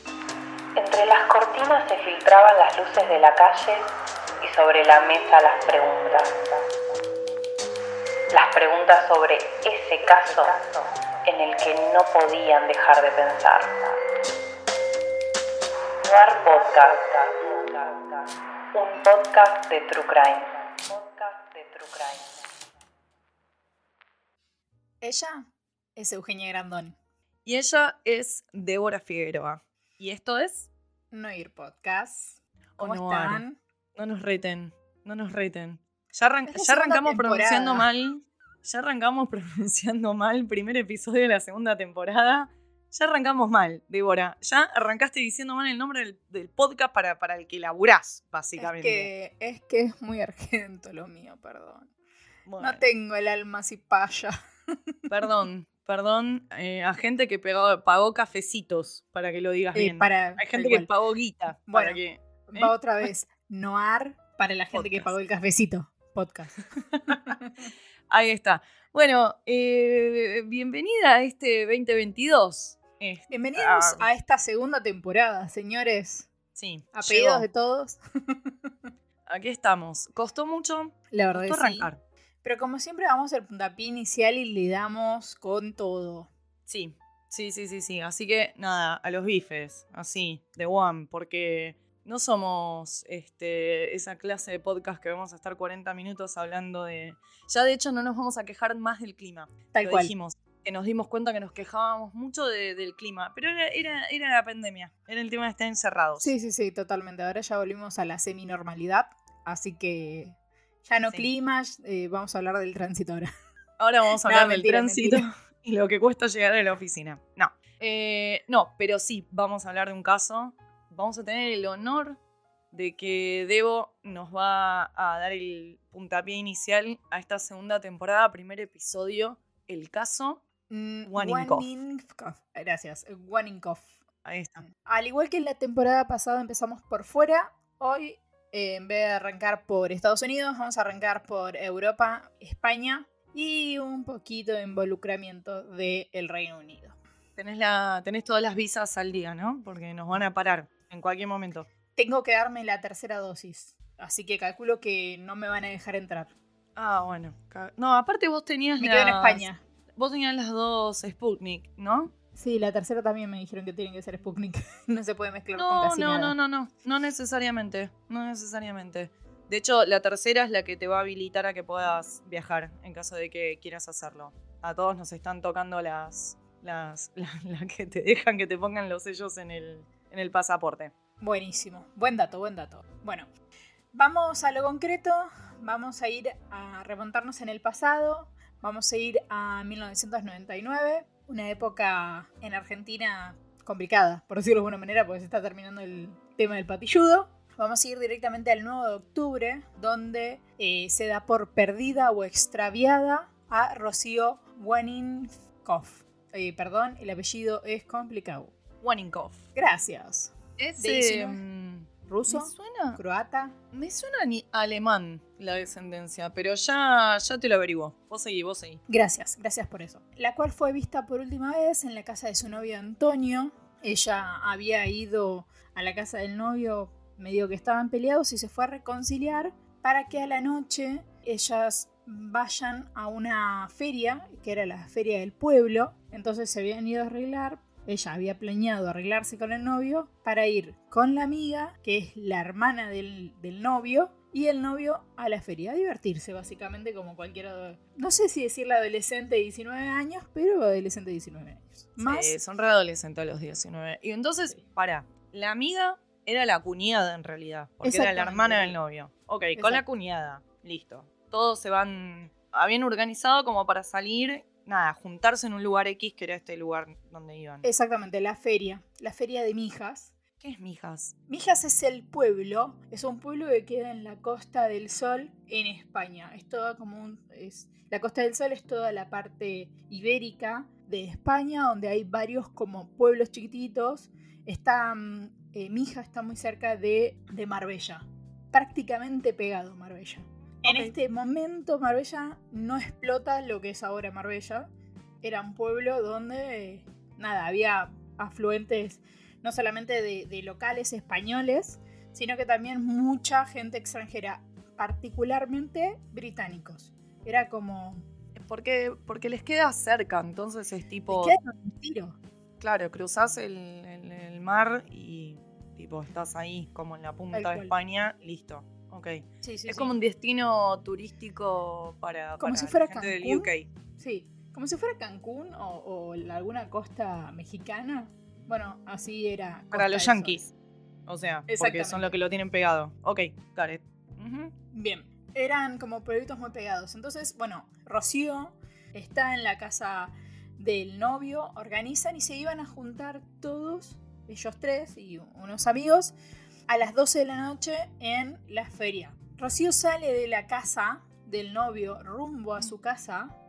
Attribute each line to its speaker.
Speaker 1: Entre las cortinas se filtraban las luces de la calle y sobre la mesa las preguntas. Las preguntas sobre ese caso en el que no podían dejar de pensar. Noir Podcast. Un podcast de True Crime. Podcast de True Crime.
Speaker 2: Ella es Eugenia Grandón.
Speaker 3: Y ella es Débora Figueroa. Y esto es
Speaker 2: No Ir Podcast. ¿Cómo
Speaker 3: Noir.
Speaker 2: están?
Speaker 3: No nos reten, no nos reten. Ya, arran-
Speaker 2: Es
Speaker 3: arrancamos
Speaker 2: temporada.
Speaker 3: pronunciando mal. Ya arrancamos pronunciando mal. Primer episodio de la segunda temporada. Ya arrancamos mal, Débora. Ya arrancaste diciendo mal el nombre del, del podcast para, para el que laburás,
Speaker 2: Es
Speaker 3: básicamente.
Speaker 2: que, es que es muy argento lo mío, perdón.
Speaker 3: Bueno,
Speaker 2: No tengo el alma así paya.
Speaker 3: Perdón, perdón eh, a gente que pegó- pagó cafecitos para que lo digas
Speaker 2: Eh,
Speaker 3: bien.
Speaker 2: para,
Speaker 3: Hay gente que pagó guita
Speaker 2: Bueno.
Speaker 3: para que.
Speaker 2: Va otra vez. Noir para la gente que pagó el cafecito. Podcast.
Speaker 3: Ahí está. Bueno, eh, bienvenida a este 2022. Este,
Speaker 2: Bienvenidos
Speaker 3: ah,
Speaker 2: a esta segunda temporada, señores.
Speaker 3: Sí,
Speaker 2: A
Speaker 3: llegó.
Speaker 2: pedidos de todos.
Speaker 3: Aquí estamos. Costó mucho,
Speaker 2: La verdad
Speaker 3: costó
Speaker 2: que sí. Pero como siempre vamos al puntapié inicial y le damos con todo.
Speaker 3: Sí, sí, sí, sí, sí. Así que nada, a los bifes, así, de one, porque no somos este, esa clase de podcast que vamos a estar 40 minutos hablando de... Ya de hecho no nos vamos a quejar más del clima.
Speaker 2: Tal
Speaker 3: Lo
Speaker 2: cual.
Speaker 3: dijimos, que nos dimos cuenta que nos quejábamos mucho de- del clima, pero era, era, era la pandemia, era el tema de estar encerrados.
Speaker 2: Sí, sí, sí, totalmente. Ahora ya volvimos a la semi-normalidad. Así que ya no
Speaker 3: Sí.
Speaker 2: clima, eh, vamos a hablar del tránsito ahora.
Speaker 3: Ahora vamos a
Speaker 2: No,
Speaker 3: hablar
Speaker 2: mentira,
Speaker 3: del tránsito
Speaker 2: mentira.
Speaker 3: y lo que cuesta llegar a la oficina. No. Eh, no, pero sí, vamos a hablar de un caso. Vamos a tener el honor de que Debo nos va a dar el puntapié inicial a esta segunda temporada, primer episodio, el caso.
Speaker 2: Mm. Gracias, Waninkoff.
Speaker 3: Ahí está.
Speaker 2: Al igual que en la temporada pasada empezamos por fuera, hoy eh, en vez de arrancar por Estados Unidos, vamos a arrancar por Europa, España y un poquito de involucramiento del Reino Unido.
Speaker 3: Tenés, la, tenés todas las visas al día, ¿no? Porque nos van a parar en cualquier momento.
Speaker 2: Tengo que darme la tercera dosis, así que calculo que no me van a dejar entrar.
Speaker 3: Ah, bueno. No, aparte vos tenías
Speaker 2: Me quedo en
Speaker 3: las-
Speaker 2: España.
Speaker 3: Vos tenías las dos Sputnik, ¿no?
Speaker 2: Sí, la tercera también me dijeron que tienen que ser Sputnik. no se puede mezclar con
Speaker 3: No,
Speaker 2: casi
Speaker 3: no,
Speaker 2: nada.
Speaker 3: no, no, no, no necesariamente, no necesariamente. De hecho, la tercera es la que te va a habilitar a que puedas viajar en caso de que quieras hacerlo. A todos nos están tocando las, las, la, la que te dejan que te pongan los sellos en el, en el pasaporte.
Speaker 2: Buenísimo, buen dato, buen dato. Bueno, vamos a lo concreto, vamos a ir a remontarnos en el pasado, vamos a ir a 1999, una época en Argentina complicada, por decirlo de alguna manera, porque se está terminando el tema del patilludo. Vamos a ir directamente al 9 de octubre, donde eh, se da por perdida o extraviada a Rocío Waninkoff. Eh, perdón, el apellido es complicado.
Speaker 3: Waninkoff.
Speaker 2: Gracias.
Speaker 3: Es,
Speaker 2: De 19. ¿Ruso?
Speaker 3: Me suena,
Speaker 2: croata.
Speaker 3: me suena ni alemán la descendencia, pero ya, ya te lo averiguo. Vos seguí, vos seguí.
Speaker 2: Gracias, gracias por eso. La cual fue vista por última vez en la casa de su novio Antonio. Ella había ido a la casa del novio medio que estaban peleados y se fue a reconciliar para que a la noche ellas vayan a una feria, que era la feria del pueblo. Entonces se habían ido a arreglar. Ella había planeado arreglarse con el novio para ir con la amiga, que es la hermana del, del novio, y el novio a la feria, a divertirse básicamente como cualquiera, no sé si decirle adolescente de 19 años, pero adolescente de 19 años. Más,
Speaker 3: Sí, son readolescentes a los 19. Y entonces, para, la amiga era la cuñada en realidad, porque era la hermana del novio. Ok, con la cuñada, listo. Todos se van, habían organizado como para salir, nada, juntarse en un lugar X, que era este lugar donde iban.
Speaker 2: exactamente, la feria, la feria de Mijas.
Speaker 3: ¿Qué es Mijas?
Speaker 2: Mijas es el pueblo, es un pueblo que queda en la Costa del Sol en España. Es toda como un, es, la Costa del Sol es toda la parte ibérica de España, donde hay varios como pueblos chiquititos. Está, mm, eh, Mijas está muy cerca de, de Marbella, prácticamente pegado a Marbella. En este momento Marbella no explota lo que es ahora Marbella. era un pueblo donde, nada, había afluentes no solamente de, de locales españoles, sino que también mucha gente extranjera, particularmente británicos. Era como...
Speaker 3: Porque, porque les queda cerca, entonces es tipo...
Speaker 2: Les queda un tiro.
Speaker 3: Claro, cruzás el, el- el mar y tipo estás ahí, como en la punta de. España, listo. Ok.
Speaker 2: Sí, sí,
Speaker 3: es
Speaker 2: sí.
Speaker 3: como un destino turístico para,
Speaker 2: Como
Speaker 3: para
Speaker 2: si
Speaker 3: la
Speaker 2: fuera
Speaker 3: gente del
Speaker 2: Cancún.
Speaker 3: UK.
Speaker 2: Sí, como si fuera Cancún o, alguna costa mexicana. Bueno, así era.
Speaker 3: Para los
Speaker 2: del
Speaker 3: yankees. O sea, porque son los que lo tienen pegado. Ok, got it.
Speaker 2: Bien, eran como pueblitos muy pegados. Entonces, bueno, Rocío está en la casa del novio, organizan y se iban a juntar todos, ellos tres y unos amigos, a las 12 de la noche en la feria. Rocío sale de la casa del novio rumbo a su casa